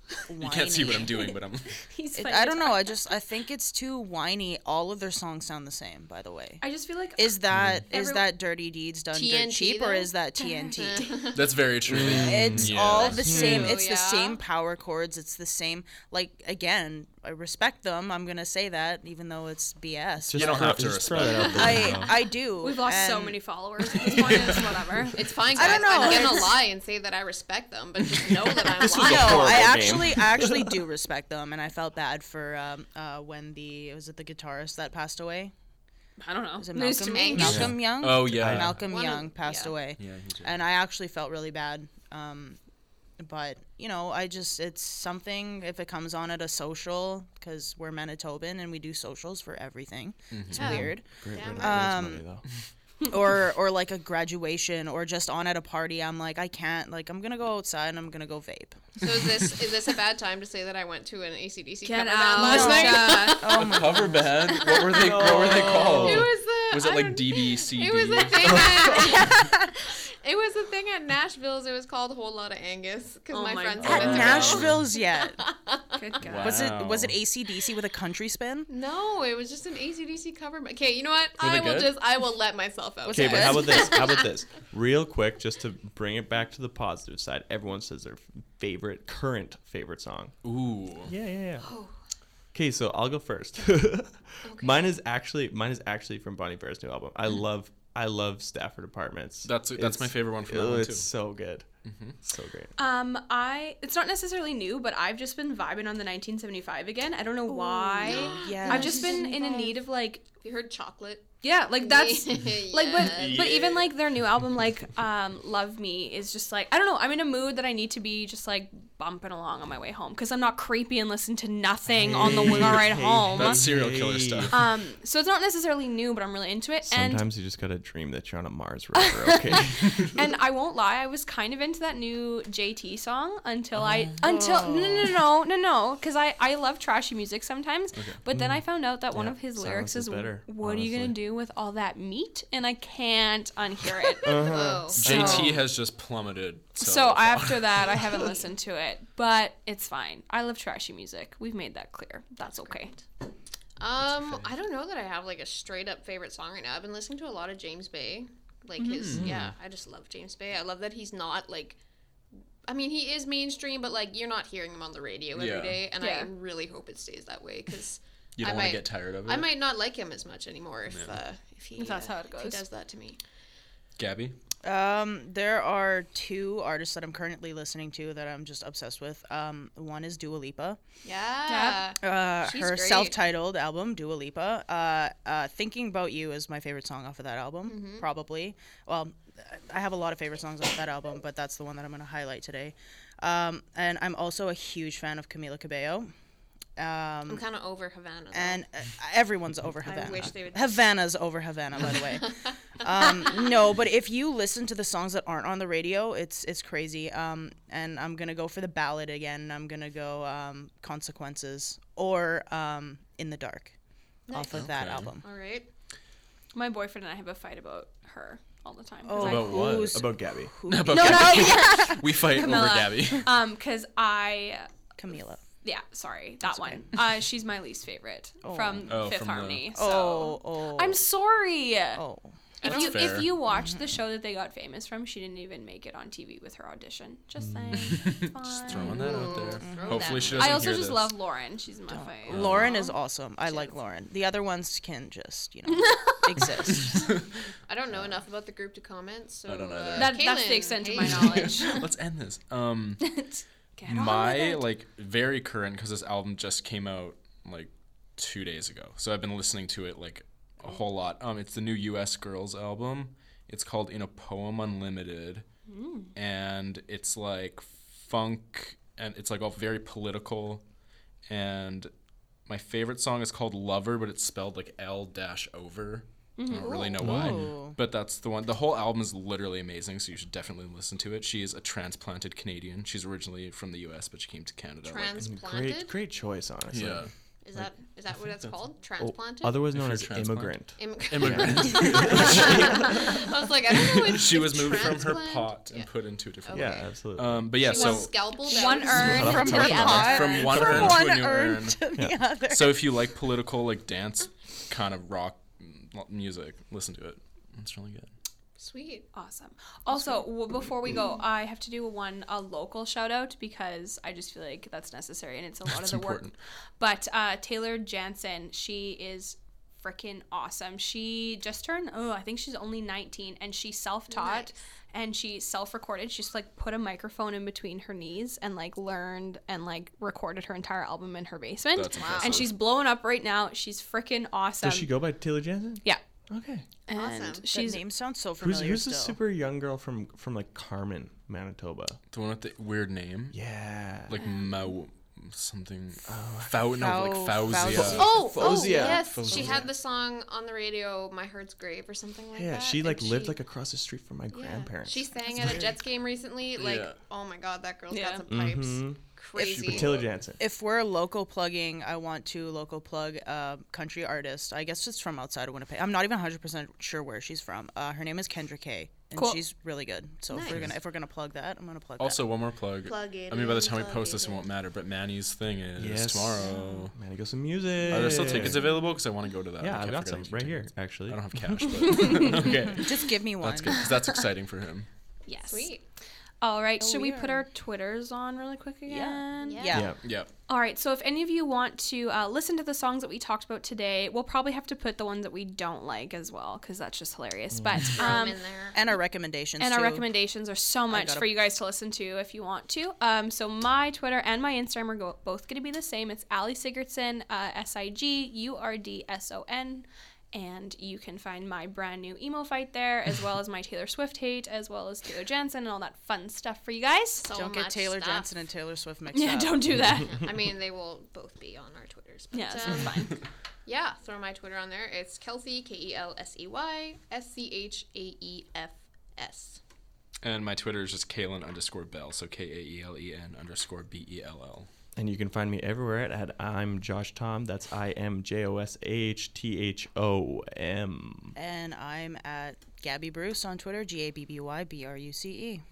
Whiny. You can't see what I'm doing, but I'm. he's It- funny. I don't know. I just. I think it's too whiny. All of their songs sound the same. By the way. I just feel like Mm. Is that is Every- that Dirty Deeds done dirt TNT cheap or though? is that TNT? That's very true. it's Mm, Yeah. all Oh, the same. true, It's the yeah. same power chords. It's the same. Like again, I respect them. I'm gonna say that even though it's Just BS. but- don't throw- have to just throw respect that out there. I I do. we've lost so and- many followers at this point. It's whatever. It's fine. I Guys. I don't know, am gonna it's- lie and say that I respect them, but just know that I'm No, lying. I name. actually I actually do respect them, and I felt bad for um, uh, when the was it the guitarist that passed away? I don't know. Was it News Malcolm, to me. Malcolm Young? Oh yeah. Malcolm One of- Young passed yeah. away, Yeah, he did. and I actually felt really bad. Um, but you know, I just it's something if it comes on at a social because we're Manitoban and we do socials for everything. Mm-hmm. It's Yeah. weird. Um, Great way to raise money, though. or or like a graduation or just on at a party i'm like i can't like i'm gonna go outside and i'm gonna go vape So is this is this a bad time to say that I went to an ACDC Get cover band out. last night? oh my Cover band. What were they? What were they called? It was the Was it I like don't- DBCD? It was the thing. At, it was the thing at Nashville's. It was called Whole Lot of Angus because Oh my, my friends God. said at it's a- nashville's yet Good God. was it was it Wow. acdc with a country spin No, it was just an ACDC cover. ba- Okay, you know what? Were they I will good? just I will let myself out. Was Okay, it but good? how about this? How about this? Real quick, just to bring it back to the positive side, everyone says their favorite, current favorite song. Ooh. Yeah, yeah, yeah. Okay, so I'll go first. Mine is actually mine is actually from Bonnie Bear's new album. I Hmm. love I love Stafford Apartments. That's- that's my favorite one from that oh, one, It's too. Mm-hmm. so good. So great. Um, I it's not necessarily new, but I've just been vibing on the 1975 again. I don't know why. yeah I've just been in a need of like You heard chocolate? yeah, like that's like but Yes. but even like their new album like um Love Me is just like I don't know, I'm in a mood that I need to be just like bumping along on my way home cuz I'm not creepy and listen to nothing on the way ride home. That's serial killer Hey. stuff. um so it's not necessarily new, but I'm really into it and Sometimes you just gotta dream that you're on a Mars rover. Okay. and I won't lie, I was kind of into that new JT song until I until no no no no no no because I I love trashy music sometimes, but then I found out that one Yeah, of his silence lyrics is is, better, "What are you gonna honestly." do with all that meat?" and I can't unhear it. Uh, Oh. JT has just plummeted. So, so far. after that, I haven't listened to it, but it's fine. I love trashy music. We've made that clear. That's okay. Um, I don't know that I have like a straight up favorite song right now. I've been listening to a lot of James Bay. Like his Mm. yeah, I just love James Bay. I love that he's not like I mean, he is mainstream, but like you're not hearing him on the radio every day, Yeah. and Yeah. I really hope it stays that way cuz you I don't want might- to get tired of it. I might not like him as much anymore if uh, if he that's uh, how it if he goes. does that to me. Gabby. um there are two artists that i'm currently listening to that i'm just obsessed with um one is dua lipa Yeah. Um, uh, She's her great. self-titled album Dua Lipa. Uh, uh, Thinking About You is my favorite song off of that album, Mm-hmm. probably. Well, I have a lot of favorite songs off that album, but that's the one that I'm going to highlight today. Um, and I'm also a huge fan of Camila Cabello. I'm Um, kind of over Havana. though. and uh, everyone's over Havana. wish they would- Havana's over Havana, by the way. um, no, but if you listen to the songs that aren't on the radio, it's it's crazy. Um, and I'm gonna go for the ballad again. I'm gonna go um, consequences or um, in the dark, off of that Okay. album. All right. My boyfriend and I have a fight about her all the time. 'cause Oh, I- About what? who's- About Gabby. About no, Gabby. no, yeah. We fight over Camilla. Gabby. Um, because I, Camila. yeah, sorry, that one. Uh, she's my least favorite from Oh, Fifth from the- Harmony. Oh, So oh, I'm sorry. oh. If That's you, fair. if you watch the show that they got famous from, she didn't even make it on TV with her audition. Just saying. It's fine. Mm. Throwing that out Mm-hmm. there. Throw Hopefully that. she doesn't I also hear just this. love Lauren. She's my favorite. Lauren is awesome. I like Lauren. The other ones can just, you know, exist. I don't know enough about the group to comment. So I don't uh, either. That, that's Kaylin, the extent of hey. my knowledge. Let's end this. Um, Get on with my it. like very current because this album just came out like two days ago, so I've been listening to it like a Mm. whole lot. Um, it's the new U.S. Girls album. It's called In a Poem Unlimited, Mm. and it's like funk and it's like all very political. And my favorite song is called Lover, but it's spelled like L dash over. I don't really know why, Mm-hmm. Ooh. but that's the one. The whole album is literally amazing, so you should definitely listen to it. She is a transplanted Canadian. She's originally from the U.S., but she came to Canada. like- Transplanted? Great, great choice, honestly. yeah, Is that is that what that's called? Oh, Transplanted? otherwise If known you're as transplanted. immigrant. Immig- immigrant. I was like, I don't know. If she if was moved from her transplant- pot and put into a different. Yeah, absolutely. Um, but yeah, She so was scalpeled. one urn from her pot. pot. From one urn to a new urn. to the other. So if you like political, like dance, kind of rock mm, music, listen to it. It's really good. Sweet. Awesome. Also, w- before we go, I have to do one a local shout out because I just feel like that's necessary and it's a lot That's of the important. work. But uh, Taylor Jansen, she is freaking awesome. She just turned oh, I think she's only 19 and she self-taught and she self-recorded. She just like put a microphone in between her knees and like learned and like recorded her entire album in her basement. That's Wow. And she's blowing up right now. She's freaking awesome. Does she go by Taylor Jansen? yeah. Okay. And Awesome. She's, she's name sounds so Who's, familiar. who's the still. super young girl from from like Carmen, Manitoba? The one with the weird name, Yeah. like Mau something, oh, Fountain of like Fau- Fauzia. Fauzia. Oh, oh uh, Fozia. yes, she Fozia. had the song on the radio, "My Heart's Grave" or something like that. yeah, she like and lived she- like across the street from my yeah. grandparents. She sang at a Jets game recently. Like, Yeah. oh my God, that girl's Yeah. got some pipes. Mhm. Crazy. But Taylor Jansen. If we're local plugging, I want to local plug a country artist. I guess it's from outside of Winnipeg. I'm not even 100% sure where she's from. Uh, her name is Kendra Kay, and Cool. she's really good. So if we're Nice. gonna if we're gonna plug that, I'm gonna plug Also, one more plug. Plug it I mean, by the in, time we plug post it this, it in. won't matter. But Manny's thing is Yes. tomorrow. Man, go some music. Are there still tickets available? Because I want to go to that. I Yeah, I've can't got forget I some keep right doing here, this. I actually. don't have cash, but okay, that. Just give me one. that's good. 'cause that's exciting for him. yes. Sweet. All right, should we we put are- our Twitters on really quick again? Yeah. Yeah. Yeah. Yep. All right, so if any of you want to uh, listen to the songs that we talked about today, we'll probably have to put the ones that we don't like as well because that's just hilarious. But I'm um, in there. And our recommendations. and our too. recommendations are so much gotta- for you guys to listen to if you want to. Um, so my Twitter and my Instagram are go- both going to be the same. It's Ali Sigurdson, uh, S I G U R D S O N. And you can find my brand new emo fight there, as well as my Taylor Swift hate, as well as Taylor Jansen, and all that fun stuff for you guys. So Don't get much Taylor stuff. Johnson and Taylor Swift mixed Yeah, up. don't do that. I mean, they will both be on our Twitters. But, Yeah, it's um, fine. Yeah, throw my Twitter on there. It's Kelsey, K E L S E Y S C H A E F S. And my Twitter is just Kalen underscore Bell, so K A E L E N underscore B E L L. And you can find me everywhere at, at I'm Josh Tom. That's I M J O S H T H O M. And I'm at Gabby Bruce on Twitter, G A B B Y B R U C E.